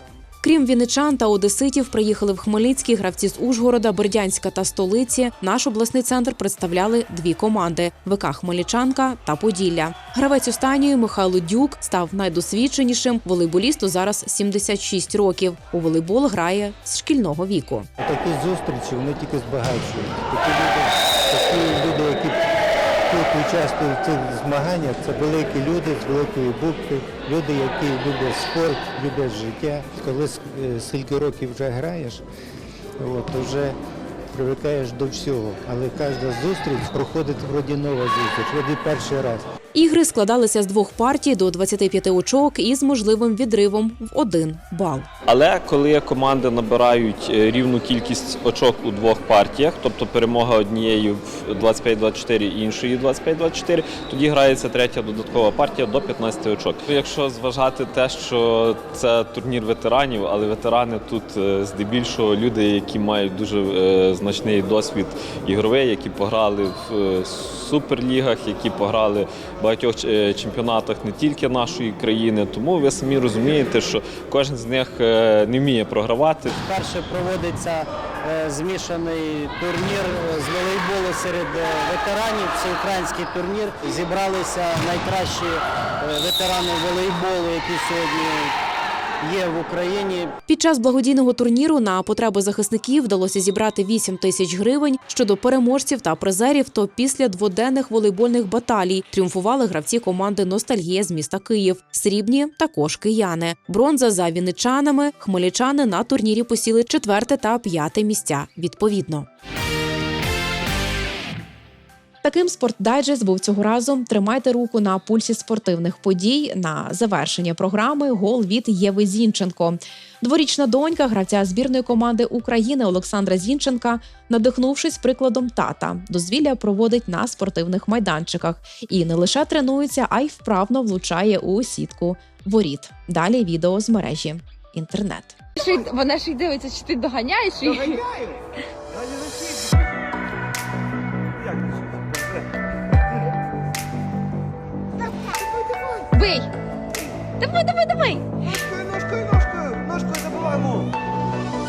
Крім вінничан та одеситів, приїхали в Хмельницький гравці з Ужгорода, Бердянська та столиці. Наш обласний центр представляли дві команди: ВК Хмельничанка та Поділля. Гравець останньої Михайло Дюк став найдосвідченішим. Волейболісту зараз 76 років. У волейбол грає з шкільного віку. Такі зустрічі вони тільки збагачують. Такі люди, такі участвують в цих змаганнях, це великі люди з великої букви, люди, які люблять спорт, люблять життя. Коли е, скільки років вже граєш, от, то вже привикаєш до всього. Але кожна зустріч проходить вроді нова зустріч, вроді перший раз. Ігри складалися з двох партій до 25 очок із можливим відривом в один бал. Але коли команди набирають е, рівну кількість очок у двох партіях, тобто перемога однієї в 25-24 і іншої 25-24, тоді грається третя додаткова партія до 15 очок. Якщо зважати те, що це турнір ветеранів, але ветерани тут е, здебільшого люди, які мають дуже е, значний досвід ігровий, які пограли в суперлігах, які пограли багатьох е, чемпіонатах не тільки нашої країни. Тому ви самі розумієте, що кожен з них е, не вміє програвати. Вперше проводиться е, змішаний турнір з волейболу серед ветеранів. Це український турнір. Зібралися найкращі ветерани волейболу, які сьогодні є в Україні. Під час благодійного турніру на потреби захисників вдалося зібрати 8 тисяч гривень. Щодо переможців та призерів, то після дводенних волейбольних баталій тріумфували гравці команди Ностальгія з міста Київ. Срібні також кияни. Бронза за вінничанами. Хмельничани на турнірі посіли четверте та п'яте місця відповідно. Таким спортдайджест був цього разу. Тримайте руку на пульсі спортивних подій. На завершення програми гол від Єви Зінченко. Дворічна донька гравця збірної команди України Олександра Зінченка, надихнувшись прикладом тата, дозвілля проводить на спортивних майданчиках і не лише тренується, а й вправно влучає у сітку воріт. Далі відео з мережі інтернет. Вона ж й дивиться, чи ти доганяєш її. Bem, também, também, também. Eh.